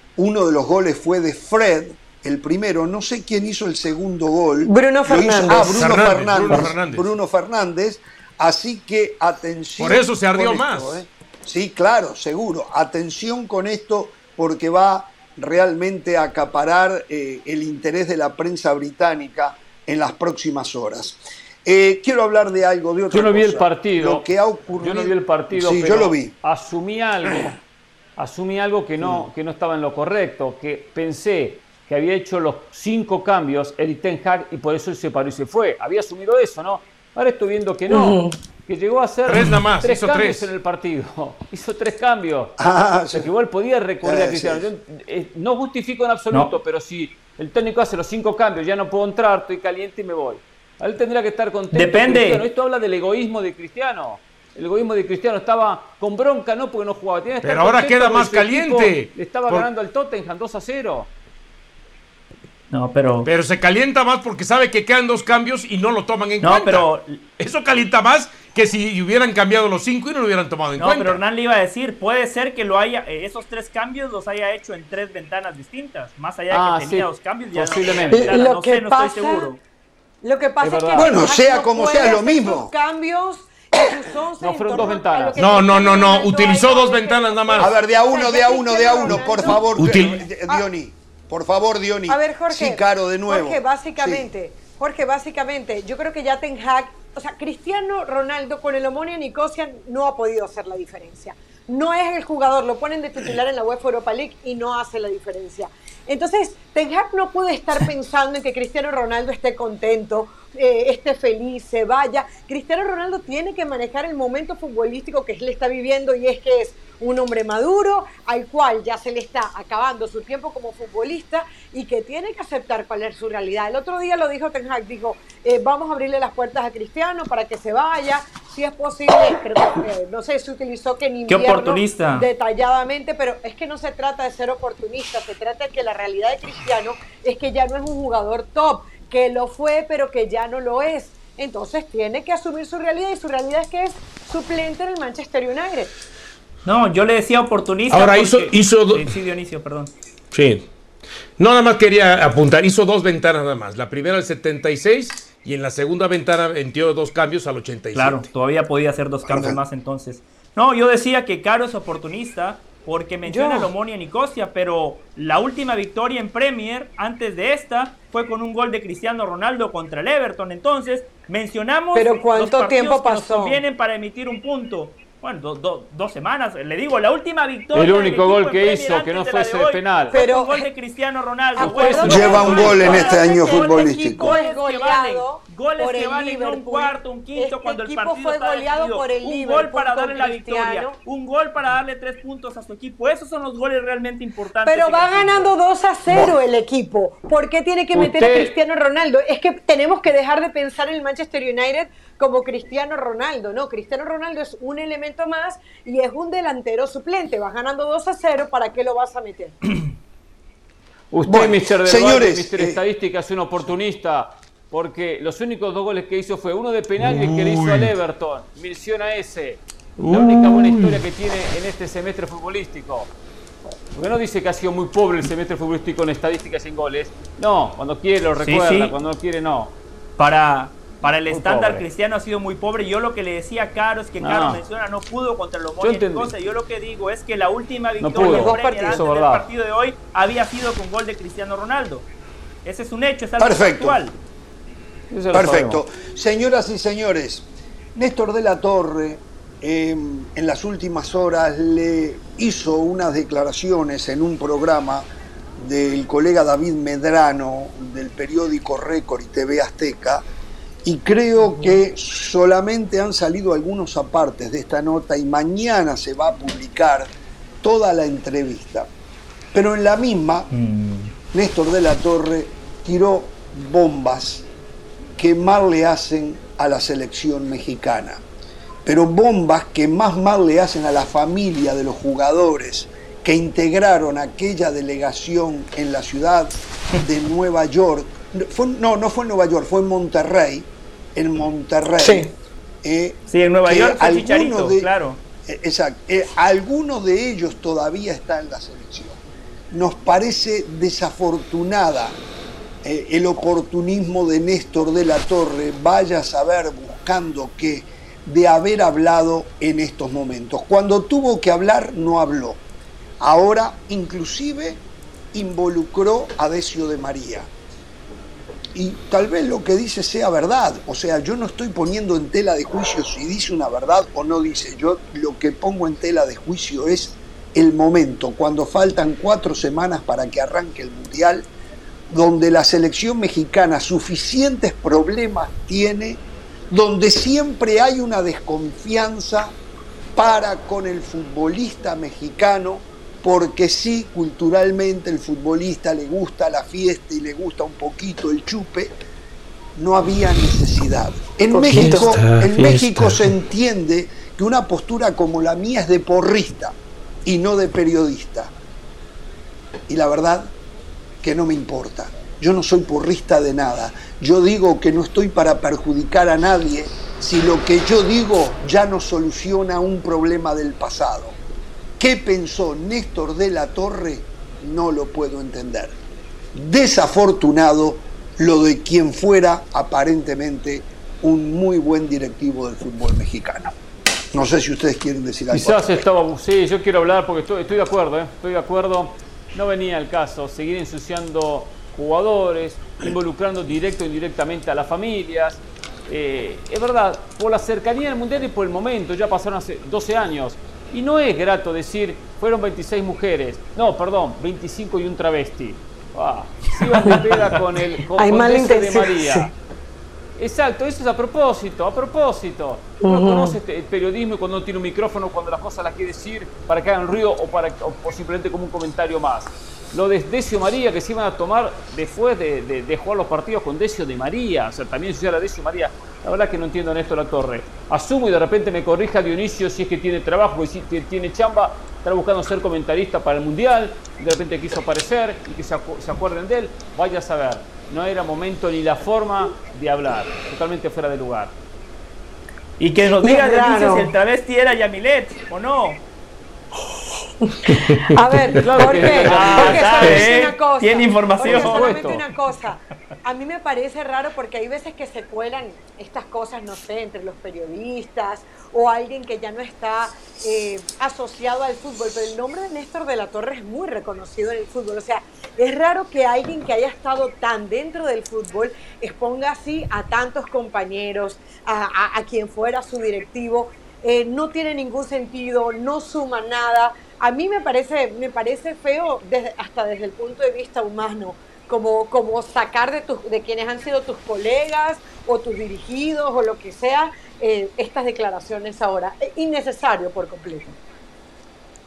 Uno de los goles fue de Fred, el primero, no sé quién hizo el segundo gol. Bruno Fernández. ah, Bruno Fernández, Bruno Fernández. Así que atención. Por eso se ardió más. ¿eh? Sí, claro, seguro. Atención con esto porque va realmente a acaparar eh, el interés de la prensa británica en las próximas horas. Eh, quiero hablar de algo, de otra Yo no vi el partido. Lo que ha ocurrido. Yo no vi el partido. Sí, yo lo vi. Asumí algo. Asumí algo que no, que no estaba en lo correcto. Que pensé que había hecho los cinco cambios Eric Ten Hag y por eso él se paró y se fue. Había asumido eso, ¿no? Ahora estoy viendo que no que llegó a hacer tres, más, tres cambios en el partido. Hizo tres cambios. Ah, o sea, que igual podía recurrir a eh, Cristiano. Eh, no justifico en absoluto, pero si el técnico hace los cinco cambios, ya no puedo entrar, estoy caliente y me voy. Él tendría que estar contento. Depende. Esto habla del egoísmo de Cristiano. El egoísmo de Cristiano estaba con bronca, no porque no jugaba. pero ahora queda más caliente. Le estaba ganando al Tottenham 2 a 0. No, pero. Pero se calienta más porque sabe que quedan dos cambios y no lo toman en no, cuenta. pero. Eso calienta más que si hubieran cambiado los cinco y no lo hubieran tomado en cuenta. No, pero Hernán le iba a decir, puede ser que lo haya, eh, esos tres cambios los haya hecho en tres ventanas distintas. Más allá de que ah, tenía dos cambios, ya posiblemente. No, lo que sé, pasa, no estoy seguro. Lo que pasa es, que. Bueno, sea como sea, lo mismo. cambios. No fueron dos ventanas. No, no, no, no. Utilizó dos ventanas nada más. A ver, de a uno, de a uno, de a uno, por favor, Diony. Por favor, Diony. A ver, Jorge. Sí, Caro, de nuevo. Jorge, básicamente, Jorge, básicamente, yo creo que ya Ten Hag, o sea, Cristiano Ronaldo con el Omonia Nicosia no ha podido hacer la diferencia. No es el jugador, lo ponen de titular en la UEFA Europa League y no hace la diferencia. Entonces, Ten Hag no puede estar pensando en que Cristiano Ronaldo esté contento, eh, esté feliz, se vaya. Cristiano Ronaldo tiene que manejar el momento futbolístico que él está viviendo y es que es un hombre maduro al cual ya se le está acabando su tiempo como futbolista y que tiene que aceptar cuál es su realidad. El otro día lo dijo Ten Hag, dijo, eh, vamos a abrirle las puertas a Cristiano para que se vaya, si es posible, eh, no sé, se utilizó que ni oportunista. detalladamente, pero es que no se trata de ser oportunista, se trata de que la realidad de Cristiano es que ya no es un jugador top, que lo fue, pero que ya no lo es. Entonces tiene que asumir su realidad y su realidad es que es suplente en el Manchester United. No, yo le decía oportunista. Ahora hizo. hizo sí, Dionisio, perdón. Sí. No, nada más quería apuntar. Hizo dos ventanas nada más. La primera al 76 y en la segunda ventana metió dos cambios al 87. Claro, todavía podía hacer dos cambios más entonces. No, yo decía que Caro es oportunista porque menciona el Omonia Nicosia, pero la última victoria en Premier antes de esta fue con un gol de Cristiano Ronaldo contra el Everton. Entonces, mencionamos pero ¿cuánto los tiempo pasó? que vienen para emitir un punto bueno, dos semanas, le digo, la última victoria. El único gol que hizo, que no fuese penal. Pero un gol de Cristiano Ronaldo. Lleva un gol en este año futbolístico. Goles que valen un cuarto, un quinto, este cuando el partido fue goleado por el Un gol para darle la victoria, un gol para darle tres puntos a su equipo. Esos son los goles realmente importantes. Pero va ganando 2 a 0 el equipo. ¿Por qué tiene que meter a Cristiano Ronaldo? Es que tenemos que dejar de pensar en el Manchester United como Cristiano Ronaldo, ¿no? Cristiano Ronaldo es un elemento más y es un delantero suplente. Vas ganando 2 a 0, ¿para qué lo vas a meter? Usted, Mr. señores, Mr. Eh, Estadística, es un oportunista, porque los únicos dos goles que hizo fue uno de penal y el que le hizo al Everton. Menciona ese. La única buena historia que tiene en este semestre futbolístico. Porque no dice que ha sido muy pobre el semestre futbolístico en estadísticas sin goles. No, cuando quiere lo recuerda, cuando no quiere no. Para, para el estándar cristiano ha sido muy pobre. Yo lo que le decía a Caro es que Caro menciona no pudo contra los Moyes. Yo lo que digo es que la última victoria no antes del partido de hoy había sido con gol de Cristiano Ronaldo. Ese es un hecho, es algo Perfecto. Perfecto. Señoras y señores, Néstor de la Torre em, en las últimas horas le hizo unas declaraciones en un programa del colega David Medrano del periódico Récord y TV Azteca y creo que solamente han salido algunos apartes de esta nota y mañana se va a publicar toda la entrevista. Pero en la misma, mm. Néstor de la Torre tiró bombas que mal le hacen a la selección mexicana, pero bombas que más mal le hacen a la familia de los jugadores que integraron aquella delegación en la ciudad de Nueva York. no, no fue en Nueva York, fue en Monterrey, en Monterrey. Sí, eh, en Nueva York Chicharito, claro. Eh, exacto. Eh, algunos de ellos todavía está en la selección. Nos parece desafortunada el oportunismo de Néstor de la Torre, vaya a saber buscando qué, de haber hablado en estos momentos. Cuando tuvo que hablar, no habló. Ahora, inclusive, involucró a Decio de María y tal vez lo que dice sea verdad. O sea, yo no estoy poniendo en tela de juicio si dice una verdad o no dice. Yo lo que pongo en tela de juicio es el momento, cuando faltan cuatro semanas para que arranque el Mundial, donde la selección mexicana suficientes problemas tiene, donde siempre hay una desconfianza para con el futbolista mexicano porque sí, culturalmente el futbolista le gusta la fiesta y le gusta un poquito el chupe, no había necesidad. En, México, en México se entiende que una postura como la mía es de porrista y no de periodista. Y la verdad que no me importa. yo no soy porrista de nada. Yo digo que no estoy para perjudicar a nadie si lo que yo digo ya no soluciona un problema del pasado. ¿Qué pensó Néstor de la Torre? No lo puedo entender. Desafortunado lo de quien fuera aparentemente un muy buen directivo del fútbol mexicano. No sé si ustedes quieren decir algo. Quizás estaba, sí, yo quiero hablar porque estoy, estoy de acuerdo, ¿eh? estoy de acuerdo. No venía el caso seguir ensuciando jugadores, involucrando directo e indirectamente a las familias. Eh, es verdad, por la cercanía del Mundial y por el momento, ya pasaron hace 12 años. Y no es grato decir, fueron 26 mujeres. No, perdón, 25 y un travesti. Ah, si de peda con el con, de María. Exacto, eso es a propósito, a propósito. Uno conoce este, el periodismo cuando no tiene un micrófono, cuando las cosas las quiere decir para que hagan ruido o, para, o simplemente como un comentario más lo de Decio María que se iban a tomar después de, jugar los partidos con Decio de María, o sea, también se llama Decio María. La verdad que no entiendo en esto la torre. Asumo y de repente me corrija Dionisio si es que tiene trabajo, y si tiene chamba, está buscando ser comentarista para el Mundial, y de repente quiso aparecer y que se, acuerden de él, vaya a saber. No era momento ni la forma de hablar, totalmente fuera de lugar. Y que nos diga Dionisio si el travesti era Yamilet o no. A ver, claro Jorge, una cosa. Tiene información. solamente una cosa. A mí me parece raro porque hay veces que se cuelan estas cosas, no sé, entre los periodistas o alguien que ya no está eh, asociado al fútbol, pero el nombre de Néstor de la Torre es muy reconocido en el fútbol. O sea, es raro que alguien que haya estado tan dentro del fútbol exponga así a tantos compañeros, a, quien fuera su directivo. Eh, no tiene ningún sentido, no suma nada a mí me parece, me parece feo desde, hasta desde el punto de vista humano, como, como sacar de, tus, de quienes han sido tus colegas o tus dirigidos o lo que sea, eh, estas declaraciones ahora. Es innecesario por completo.